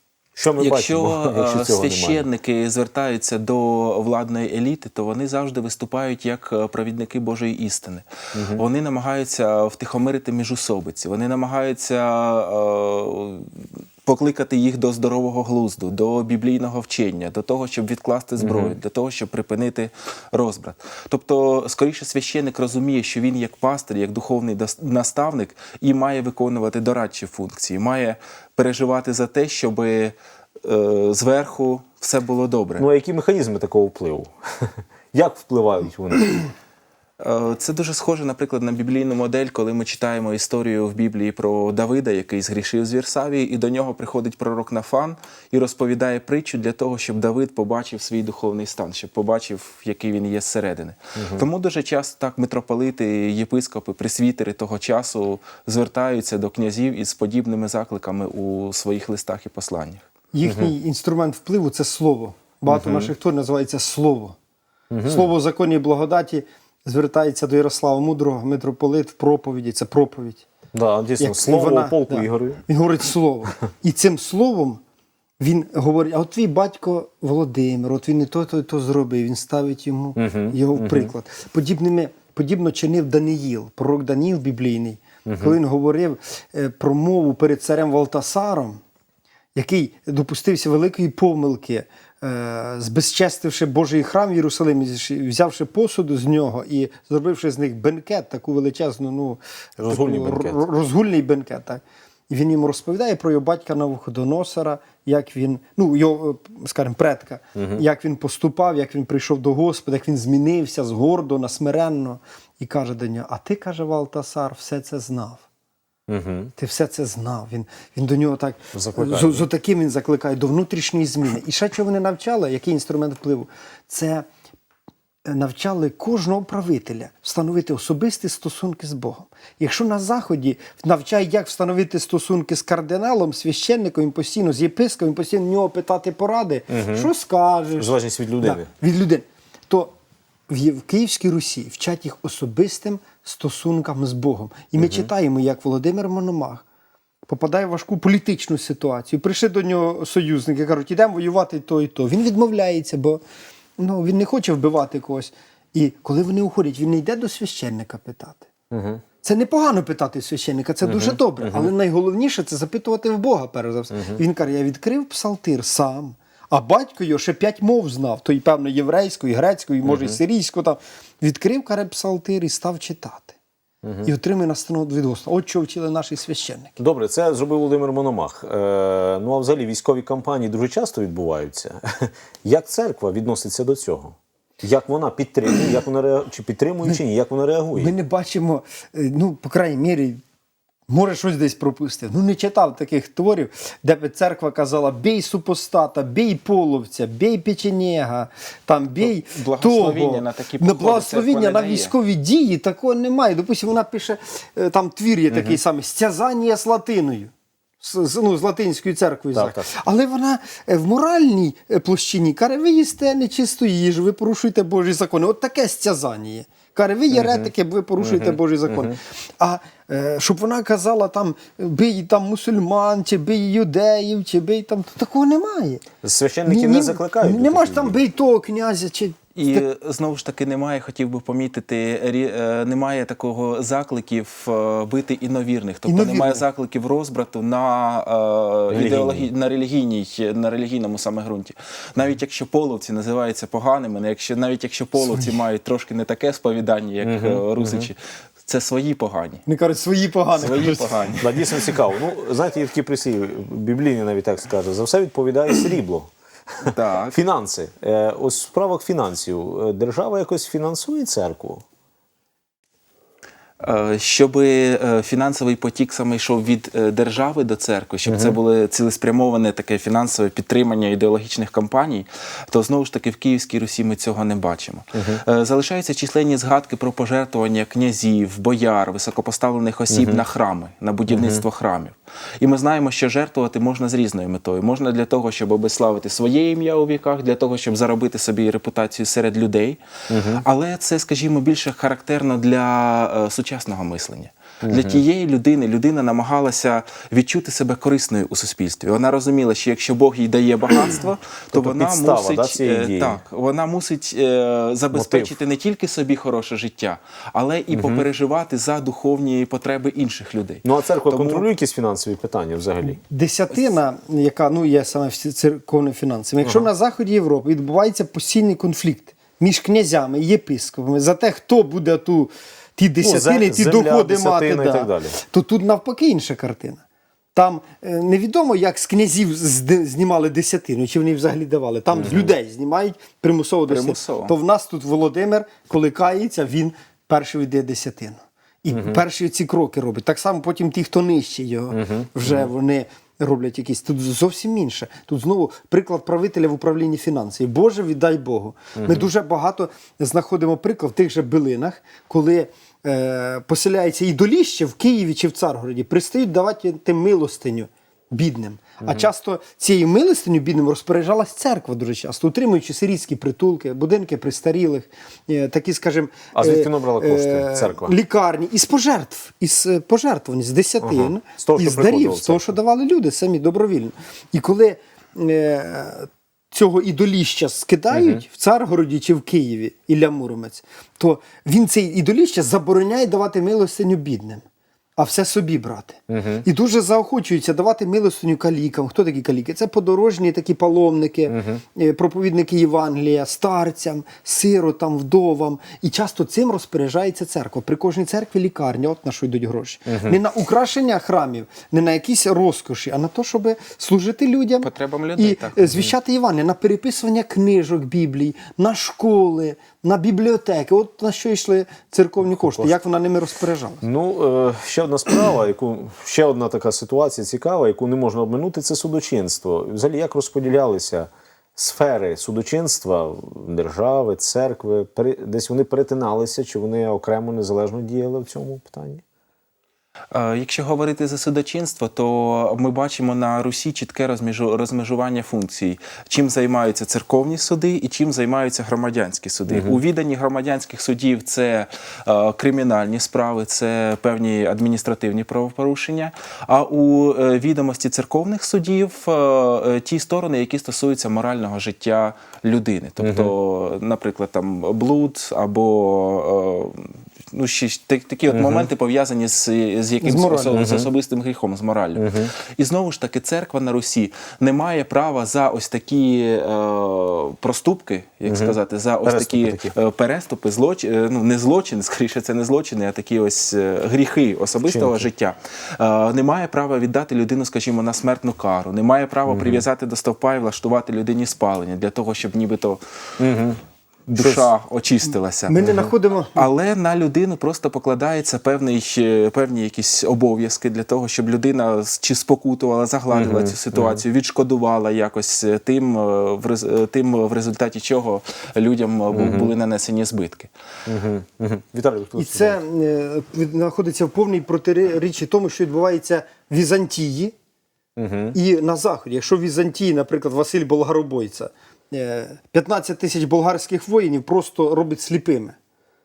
Що ми якщо, бачимо, якщо е, цього немає? священники звертаються до владної еліти, то вони завжди виступають як е, провідники Божої істини. Вони намагаються втихомирити міжусобиці, вони намагаються е, покликати їх до здорового глузду, до біблійного вчення, до того, щоб відкласти зброю, для того, щоб припинити розбрат. Тобто, скоріше, священник розуміє, що він як пастир, як духовний наставник і має виконувати дорадчі функції, має переживати за те, щоб е, зверху все було добре. Ну а які механізми такого впливу? Як впливають вони? Е, Це дуже схоже, наприклад, на біблійну модель, коли ми читаємо історію в Біблії про Давида, який згрішив з Вірсавії, і до нього приходить пророк Нафан і розповідає притчу для того, щоб Давид побачив свій духовний стан, щоб побачив, який він є зсередини. Тому дуже часто так митрополити, єпископи, пресвітери того часу звертаються до князів із подібними закликами у своїх листах і посланнях. Їхній інструмент впливу це слово. Багато наших творів називається слово. Слово законі і благодаті звертається до Ярослава Мудрого, митрополит в проповіді. Це проповідь. Да, дійсно, Як слово вона- полку да. Ігорю. Він говорить слово. І цим словом він говорить: а от твій батько Володимир, от він і то, то, і то зробив. Він ставить йому його в приклад. Подібними, подібно чинив Даниїл, пророк Даніїл біблійний, коли він говорив е, про мову перед царем Валтасаром, який допустився великої помилки, збезчестивши Божий храм в Єрусалимі, взявши посуду з нього і зробивши з них бенкет, таку величезну, ну Розгульний таку бенкет. розгульний бенкет. Так. І він йому розповідає про його батька Навуходоносора, як він, ну, його, е, скажімо, предка, як він поступав, як він прийшов до Господа, як він змінився з гордо на смиренно. І каже до нього: А ти, каже Валтасар, все це знав. Угу. Ти все це знав. Він, він до нього так Закликає. з, з таким він закликає до внутрішньої зміни. І ще чого вони навчали, який інструмент впливу? Це навчали кожного правителя встановити особисті стосунки з Богом. Якщо на Заході навчають, як встановити стосунки з кардиналом, священником, постійно з єпископом, постійно в нього питати поради, що скажеш. В від людини. Да, від людини. То в, в Київській Русі вчать їх особистим стосункам з Богом. І ми читаємо, як Володимир Мономах попадає в важку політичну ситуацію. Прийшли до нього союзники, кажуть, ідемо воювати то і то. Він відмовляється, бо ну, він не хоче вбивати когось. І коли вони уходять, він не йде до священника питати. Угу. Це непогано питати священника, це дуже добре. Але найголовніше це запитувати в Бога, перш за все. Він каже: я відкрив псалтир сам, а батько його ще п'ять мов знав, то й певно єврейську, і грецьку, і може, і сирійську. Там. Відкрив карепсалтир і став читати. І отримує настанову від Господа. От що вчили наші священники. Добре, це зробив Володимир Мономах. Е, ну а взагалі військові кампанії дуже часто відбуваються. Як церква відноситься до цього? Як вона підтримує, як вона реагує, чи підтримує, чи ні, як вона реагує? Ми не бачимо, е, ну, по крайній мірі, може, щось десь пропустив. Ну, не читав таких творів, де б церква казала: бій супостата, бій половця, бій печенега, там бій Благословіння того. на такі на походи благословіння на військові дії такого немає. Допустимо, вона пише, е, там твір є такий самий стязання з латиною. З, ну, з латинською церквою. Так, так. Але вона е, в моральній е, площині каже, ви їсте нечисту їжу, ви порушуєте Божі закони. От таке стязання є. Каже, ви єретики, ви порушуєте Божі закони. А е, щоб вона казала там бий там мусульман, чи бий юдеїв, чи бий там, такого немає. Священники Ні- не закликають. Нема ж там бий того князя, чи І знову ж таки немає, хотів би помітити, е, немає такого закликів е, бити інновірних. Тобто Інновірних. немає закликів розбрату на, е, ідеологі... на релігійній, на релігійному саме ґрунті. Навіть якщо половці називаються поганими, якщо навіть якщо половці мають трошки не таке сповідання, як е, русичі, це свої погані. не кажуть свої погані. Свої погані. Да, дійсно цікаво. Ну, знаєте, є такі прислів, біблійні навіть так скаже, за все відповідає срібло. Так. Фінанси. Е, ось в справах фінансів е, держава якось фінансує церкву. Е, Щоб е, фінансовий потік саме йшов від е, держави до церкви, щоб це було цілеспрямоване таке фінансове підтримання ідеологічних кампаній, то знову ж таки в Київській Русі ми цього не бачимо. Залишаються численні згадки про пожертвування князів, бояр, високопоставлених осіб на храми, на будівництво храмів. І ми знаємо, що жертвувати можна з різною метою. Можна для того, щоб обеславити своє ім'я у віках, для того, щоб заробити собі репутацію серед людей. Але це, скажімо, більше характерно для е, сучасного мислення. Для тієї людини людина намагалася відчути себе корисною у суспільстві. Вона розуміла, що якщо Бог їй дає багатство, то Тобто вона підстава, мусить да, е, так, вона мусить е, забезпечити не тільки собі хороше життя, але і попереживати за духовні потреби інших людей. Ну а церква Тому- контролює якісь фінансові питання взагалі. Десятина, яка ну є саме всі церковними фінансами. Якщо на заході Європи відбувається постійний конфлікт між князями і єпископами за те, хто буде ту ті десятини, зе- ті земля, доходи мати, і так далі. то тут навпаки інша картина. Там е, невідомо, як з князів знімали десятину, чи вони взагалі давали. Там з людей знімають примусово десятину. Примусово. То в нас тут Володимир, коли кається, він перший віддає десятину. І перші ці кроки робить. Так само потім ті, хто нижче його, вже вони роблять якісь. Тут зовсім інше. Тут знову приклад правителя в управлінні фінансів. Боже, віддай Богу. Ми дуже багато знаходимо приклад в тих же билинах, коли Поселяється і доліще в Києві чи в Царгороді, пристають давати тим милостиню бідним. А часто цією милостиню бідним розпоряджалась церква дуже часто, утримуючи сирійські притулки, будинки престарілих, е, такі, скажімо, А звідки вона брала кошти, церква? лікарні, із пожертв, із е, пожертвувань, з десятин, що із дарів, з того, що давали люди самі добровільно. І коли е, цього ідоліща скидають в Царгороді чи в Києві Ілля Муромець, то він цей ідоліща забороняє давати милостиню бідним. А все собі брати. І дуже заохочуються давати милостиню калікам. Хто такі каліки? Це подорожні такі паломники, е, проповідники Євангелія, старцям, сиротам, вдовам. І часто цим розпоряджається церква. При кожній церкві лікарня, от на що йдуть гроші. Не на украшення храмів, не на якісь розкоші, а на те, щоб служити людям Потребам людей, і так. е, звіщати Євангелія, на переписування книжок Біблії, на школи, на бібліотеки. От на що йшли церковні кошти, як вона ними розпоряджалася. Ну, е, ще одна справа, яку ще одна така ситуація цікава, яку не можна обминути, це судочинство. Взагалі, як розподілялися сфери судочинства держави, церкви, десь вони перетиналися, чи вони окремо незалежно діяли в цьому питанні? Е, Якщо говорити за судочинство, то ми бачимо на Русі чітке розмежу- розмежування функцій, чим займаються церковні суди і чим займаються громадянські суди. У відданні громадянських судів це е, кримінальні справи, це певні адміністративні правопорушення. А у е, відомості церковних судів ті сторони, які стосуються морального життя людини, тобто, наприклад, там блуд або ну, ще так- такі от моменти пов'язані з, з якимось З з особистим гріхом, з мораллю. І знову ж таки, церква на Русі не має права за ось такі е, проступки, як сказати, за ось Переступи такі, такі. е, переступи, злоч... е, ну не злочин, скоріше, це не злочини, а такі ось е, гріхи особистого Вчинки. життя. Е, не має права віддати людину, скажімо, на смертну кару, не має права прив'язати до стовпа і влаштувати людині спалення для того, щоб нібито душа очистилася. Ми не знаходимо. Але на людину просто покладається певний, певні якісь обов'язки для того, щоб людина чи спокутувала, загладила цю ситуацію, відшкодувала якось е, тим, е, в е, тим, в результаті чого людям були нанесені збитки. Угу. Віталій, І це знаходиться в повній протиріччі тому, що відбувається в Візантії і на Заході. Якщо в Візантії, наприклад, Василь Болгаробойця, 15 тисяч болгарських воїнів просто робить сліпими.